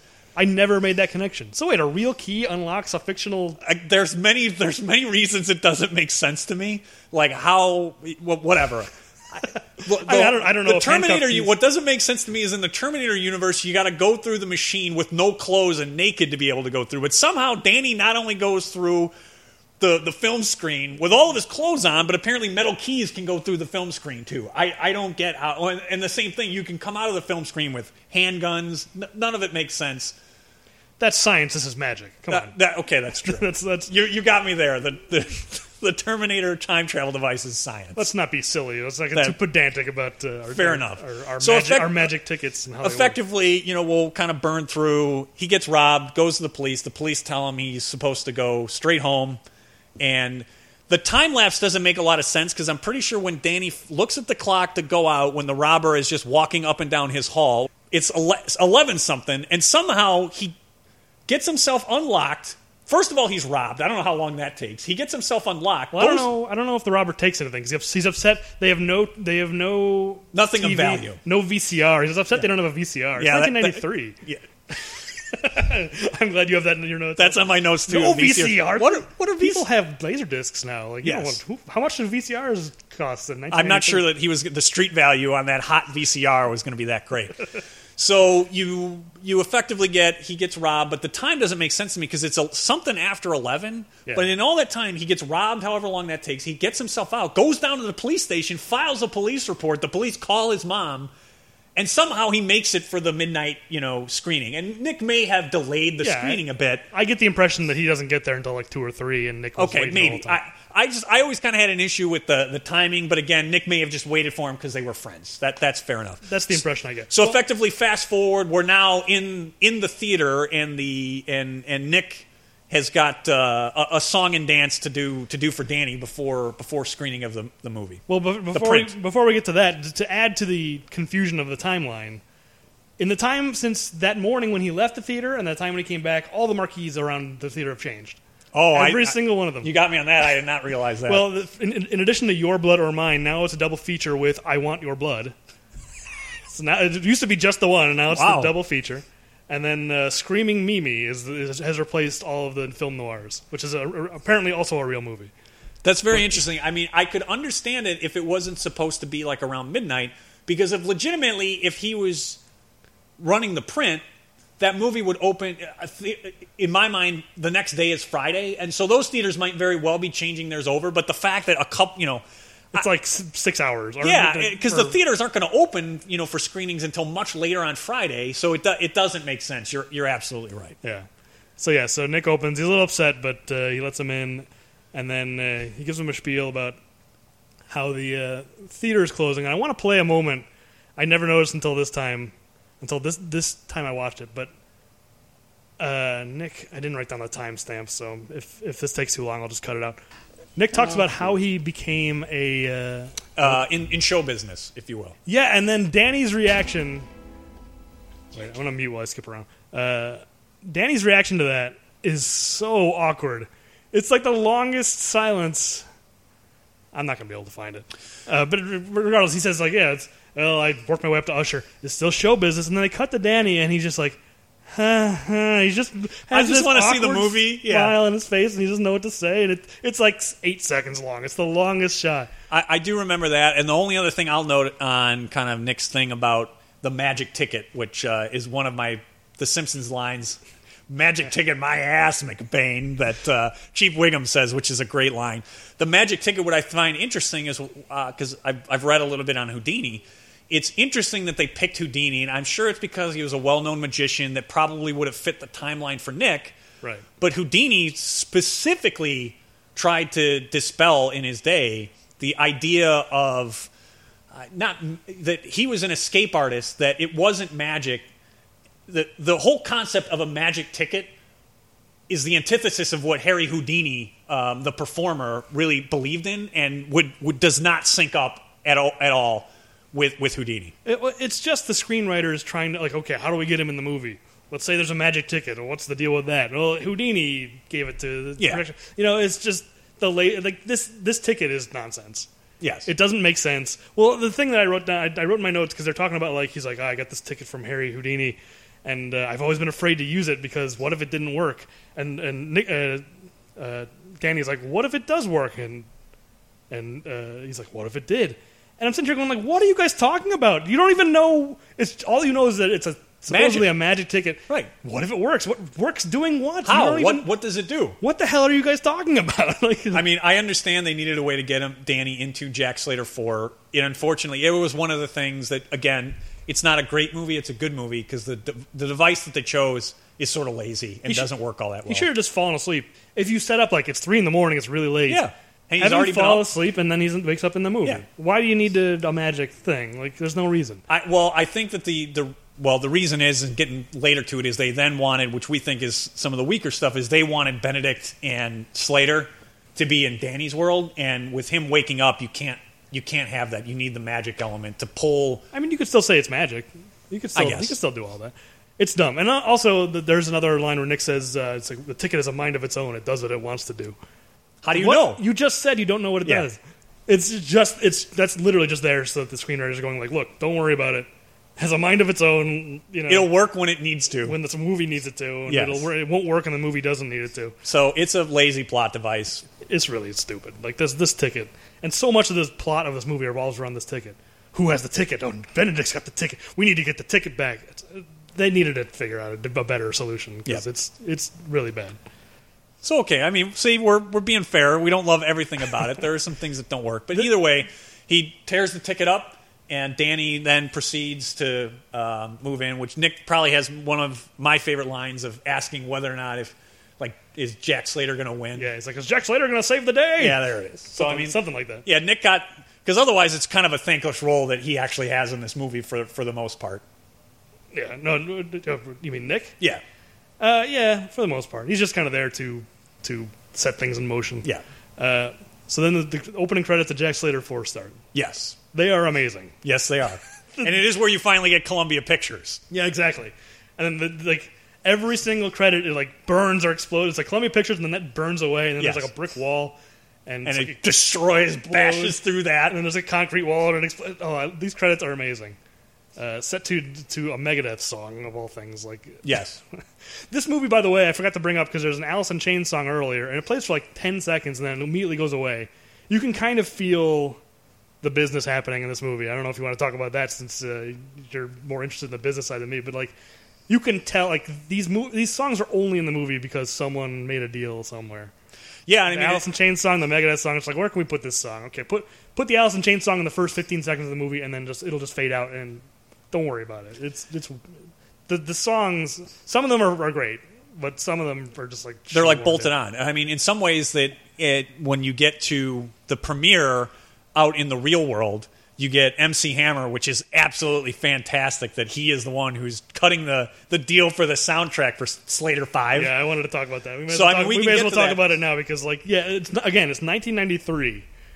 I never made that connection. So wait, a real key unlocks a fictional I, there's many there's many reasons it doesn't make sense to me. Like how wha- whatever. I- the- I don't- I don't know The if handcuff Terminator. You, keys- what doesn't make sense to me is in the Terminator universe, you got to go through the machine with no clothes and naked to be able to go through. But somehow Danny not only goes through the the film screen with all of his clothes on, but apparently metal keys can go through the film screen too. I, I don't get how. oh, And, and the same thing, you can come out of the film screen with handguns. N- none of it makes sense. that's science, this is magic. Come That- on. that- okay, that's true. That's that's You, you got me there. The, the, the Terminator time travel device is science. let's not be silly. Let's not get That- too pedantic about uh, our, Fair our- enough. Our, our, So magic, effect- our magic tickets and how they work. Effectively, you know, we'll kind of burn through. He gets robbed, goes to the police. The police tell him he's supposed to go straight home. And the time lapse doesn't make a lot of sense because I'm pretty sure when Danny f- looks at the clock to go out, when the robber is just walking up and down his hall, it's ele- 11 something. And somehow he gets himself unlocked. First of all, he's robbed. I don't know how long that takes. He gets himself unlocked. Well, I don't Goes- know. I don't know if the robber takes anything. 'cause He's he's upset. They have no. They have no Nothing of TV, value. No VCR. He's upset they don't have a VCR. Yeah, it's that- that- 1993. Yeah. I'm glad you have that in your notes. That's on my notes too. No VCR. VCR. What are, what are People VCR? have laser discs now. Like, you don't Yes. want- who, how much do VCRs cost? In I'm not sure that he was the street value on that hot VCR was going to be that great. so you you effectively get he gets robbed, but the time doesn't make sense to me because it's a, something after eleven. Yeah. But in all that time, he gets robbed, however long that takes. He gets himself out, goes down to the police station, files a police report. The police call his mom. And somehow he makes it for the midnight, you know, screening. And Nick may have delayed the Yeah, I- screening a bit, I get the impression that he doesn't get there until like two or three, and Nick. Was Okay, waiting maybe. The whole time. I, I just I always kind of had an issue with the the timing, but again, Nick may have just waited for him because they were friends. That that's fair enough. That's the impression I get. So effectively, fast forward, we're now in in the theater, and the and and Nick has got uh, a, a song and dance to do to do for Danny before before screening of the the movie. Well, be- before we, print. before we get to that, t- to add to the confusion of the timeline, in the time since that morning when he left the theater and the time when he came back, all the marquees around the theater have changed. oh, I- every I- single one of them. You got me on that. I did not realize that. Well, the- in, in- in addition to Your Blood or Mine, now it's a double feature with I Want Your Blood. so now it used to be just the one, and now it's Wow. the double feature. And then uh, Screaming Mimi is, is has replaced all of the film noirs, which is a, apparently also a real movie. That's very interesting. I mean, I could understand it if it wasn't supposed to be like around midnight, because if legitimately, if he was running the print, that movie would open. uh, th- In my mind, the next day is Friday, and so those theaters might very well be changing theirs over. But the fact that a couple, you know, It's like s- six hours. or- yeah, because the or- theaters aren't going to open, you know, for screenings until much later on Friday, so it do- it doesn't make sense. You're you're absolutely right. Yeah. So yeah, so Nick opens. He's a little upset, but uh, he lets him in, and then uh, he gives him a spiel about how the uh, theater is closing. And I want to play a moment. I never noticed until this time, until this this time I watched it. But uh, Nick, I didn't write down the timestamp, so if if this takes too long, I'll just cut it out. Nick talks about how he became a uh, uh, in in show business, if you will. yeah, and then Danny's reaction. Wait, I'm gonna mute while I skip around. Uh, Danny's reaction to that is so awkward. It's like the longest silence. I'm not gonna be able to find it, uh, but re- regardless, he says like, "Yeah, it's well, I worked my way up to usher. It's still show business." And then they cut to Danny, and he's just like, huh, huh. "He just has I just this wanna see the awkward movie, yeah. smile on his face, and he doesn't know what to say, and it, it's like eight seconds long. It's the longest shot. I, I do remember that. And the only other thing I'll note on kind of Nick's thing about the magic ticket, which uh, is one of my The Simpsons lines. Magic ticket, my ass, McBain, that uh, Chief Wiggum says, which is a great line. The magic ticket, what I find interesting is because I've, I've read a little bit on Houdini. It's interesting that they picked Houdini, and I'm sure it's because he was a well known magician that probably would have fit the timeline for Nick. Right. But Houdini specifically tried to dispel in his day the idea of uh, not that he was an escape artist, that it wasn't magic. The, the whole concept of a magic ticket is the antithesis of what Harry Houdini, um, the performer, really believed in and would, would does not sync up at all, at all with, with Houdini. It, it's just the screenwriter is trying to like, okay, how do we get him in the movie? Let's say there's a magic ticket. Or what's the deal with that? Well, Houdini gave it to the Yeah. production. You know, it's just the late like this. This ticket is nonsense. Yes. It doesn't make sense. Well, the thing that I wrote down, I, I wrote in my notes because they're talking about like he's like, "Ah, I got this ticket from Harry Houdini, and uh, I've always been afraid to use it because what if it didn't work? And and Nick, uh, uh, Danny's like, what if it does work? And and uh, he's like, what if it did? And I'm sitting here going like, what are you guys talking about? You don't even know. It's all you know is that it's a supposedly Magic. a magic ticket. Right. What if it works? What works doing what? You How? don't what, even- what does it do? what the hell are you guys talking about? like, I mean, I understand they needed a way to get him, Danny into Jack Slater 4. And unfortunately, it was one of the things that, again, it's not a great movie, it's a good movie because the, the, device that they chose is sort of lazy and He should- doesn't work all that well. He should have just fallen asleep. If you set up like it's three in the morning, it's really late. Yeah. Hey, he's Have him already been fall up. asleep and then he wakes up in the movie. Yeah. Why do you need to, a magic thing? Like, there's no reason. I, well, I think that the, the well, the reason is, and getting later to it, is they then wanted, which we think is some of the weaker stuff, is they wanted Benedict and Slater to be in Danny's world, and with him waking up, you can't you can't have that. You need the magic element to pull. I mean, you could still say it's magic. You could still, I guess. you could still do all that. It's dumb. And uh, also, th- there's another line where Nick says, uh, "It's like the ticket has a mind of its own. It does what it wants to do." How do you What? know? You just said you don't know what it Yeah. does. It's just it's that's literally just there so that the screenwriters are going like, "Look, don't worry about it. Has a mind of its own. You know, It'll work when it needs to. when this movie needs it to, and Yes. it'll, wor- it won't work, and the movie doesn't need it to. So it's a lazy plot device. It's really stupid. Like this, this ticket, and so much of this plot of this movie revolves around this ticket. Who has the ticket? Oh, Benedict's got the ticket. We need to get the ticket back. It's, uh, they needed to figure out a, a better solution because Yeah. it's it's really bad. So okay, I mean, see, we're we're being fair. We don't love everything about it. There are some things that don't work, but either way, he tears the ticket up, and Danny then proceeds to um, move in. Which Nick probably has one of my favorite lines of asking whether or not if like is Jack Slater going to win? Yeah, it's like is Jack Slater going to save the day? yeah, there it is. So something, I mean, something like that. yeah, Nick got because otherwise it's kind of a thankless role that he actually has in this movie for for the most part. Yeah, no, no, no, you mean Nick? Yeah, Uh, yeah, for the most part, he's just kind of there to to set things in motion. yeah, Uh, so then the, the opening credits to Jack Slater four start. yes, They are amazing. yes, they are. and it is where you finally get Columbia Pictures. Yeah, exactly. And then the, like every single credit, it like burns or explodes. It's like Columbia Pictures, and then that burns away, and then Yes. there's like a brick wall, and, and it's it like, destroys, blows. bashes through that. and then there's a concrete wall, and it explodes. Oh, I- these credits are amazing. Uh, set to to a Megadeth song of all things. Like Yes, this movie, by the way, I forgot to bring up because there's an Allison Chain song earlier, and it plays for like ten seconds, and then it immediately goes away. You can kind of feel the business happening in this movie. I don't know if you want to talk about that since uh, you're more interested in the business side than me, but like you can tell like these mo- these songs are only in the movie because someone made a deal somewhere. yeah. I The mean, Alice in Chains song, the Megadeth song. It's like where can we put this song? Okay, put put the Alice in Chains song in the first 15 seconds of the movie, and then just it'll just fade out, and don't worry about it. It's it's the the songs. Some of them are, are great, but some of them are just like they're like shoehorned bolted in. on. I mean, in some ways, that it when you get to the premiere out in the real world, You get MC Hammer, which is absolutely fantastic. That he is the one who's cutting the, the deal for the soundtrack for Slater Five. Yeah, I wanted to talk about that. We may as So, well I mean, talk, we we can may as get well to talk that. about it now because, like, yeah, it's not, again, it's 1993.